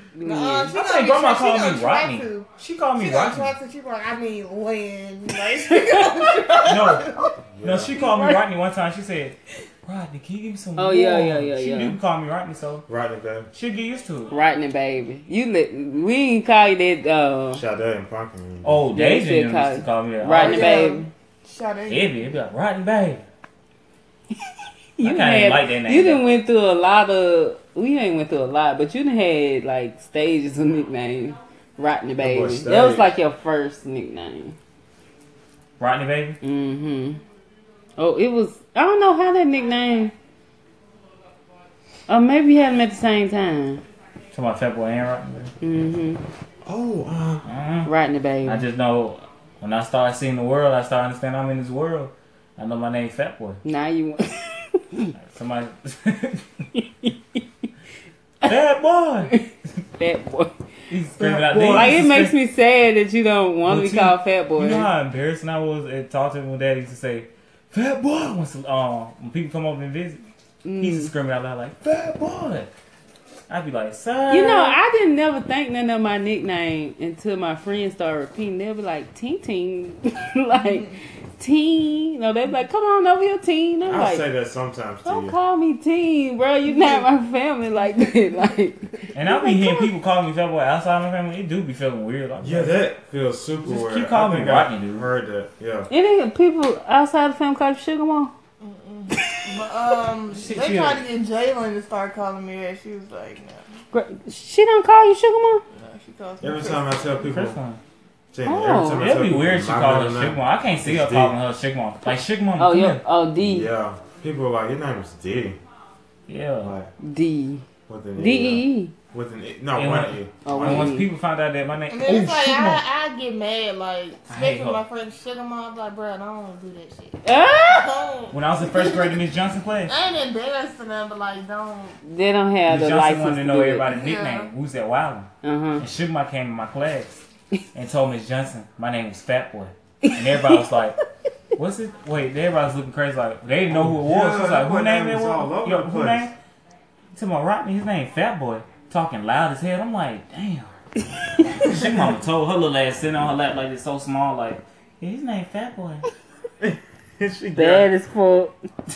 Nah, Lynn. she I think gonna grandma she called gonna me try Rodney. to. She called She me gonna Rocky. try to. She like, I mean, Lynn. Like, she gonna try. No, no, she called me Rodney one time. She said, Rodney, can you give me some Oh, yeah, warm?" yeah, yeah, She yeah. knew to call me Rodney, so Rodney Bell, she'll get used to it. Rodney, baby, you li- we ain't call you that. Uh, Sade and Pumpkin. Oh, Yeah, they you said used call- to call me that. Rodney, yeah. baby. Shut Oh, it. Heavy, it'd be like, Rodney, babe. You kinda had, like that name, You though. done went through a lot of. We ain't went through a lot, but you done had like stages of nickname. Rodney, baby. That was stage. like your first nickname. Rodney, baby. Mm-hmm. Oh, it was. I don't know how that nickname. Or maybe you had them at the same time. To my fat boy and Rodney, baby. Mm-hmm. Oh, um, Mhm. Rodney, baby. I just know when I start seeing the world, I start understanding I'm in this world. I know my name's Fat Boy. now you. Somebody. Fat boy! fat boy. He's screaming out Boy. names. Like it makes me sad that you don't want to But be you- called fat boy. You know how embarrassing I was at talking to my dad. He used to say, "Fat boy." When, some- um, when people come over and visit, Mm. he used to scream out loud like, "Fat boy." I'd be like, "Sir." You know, I didn't never think none of my nickname until my friends started repeating. They were like, Teen Teen. like, Teen. No, they be like, come on over here, Teen. I'm I'll like, say that sometimes to don't you. call me Teen, bro. You're not my family like that. Like, and I be hearing people call me fat boy outside my family. It do be feeling weird. I'm Yeah, like, that feels super Just weird. keep calling I me think I Rodney, dude. Heard that? Yeah. any of the people outside the family call you Sugar Mom? But, um, She they killed. tried to get Jalen to start calling me that. She was like, no, Gr- She don't call you Sugar Mom? no. She calls me. Every time I tell people, First one. Jamie, every Oh. time I It'd tell be people weird she my called her middle name- Shigmon. I can't see her It's calling her Shigmon. Like Shigmon. Oh, come yeah. here. Oh, D. Yeah, people are like your name is D. Yeah. Like D. with an D. E. E. E. yeah. With an E. No, And one when- E. Oh, And once E. people find out that my name, And oh then it's like, Shigmon. I, I get mad, like, hate especially her. my friend Sugar Mom. I'm like, bro, I don't want to do that shit. Ah! Don't. When I was in first grade in Miss Johnson class, I ain't embarrassed enough, but like, don't. They don't have Miss the Johnson license wanted to to know do it. everybody's Yeah. nickname. Who's that Wildin'? Uh-huh. And Sugar Mike came in my class and told Miss Johnson my name was Fat Boy. And everybody was like, What's it? Wait, everybody was looking crazy. Like, they didn't know who it was. Yeah, She was like, that boy Who name name it is all was? over Yo, the who place. name? To my Rodney, his name Fat Boy. Talking loud as hell. I'm like, Damn. Sugar Mama told her little ass sitting on her lap like it's so small, like, yeah, his name Fat Boy. she Bad as fuck.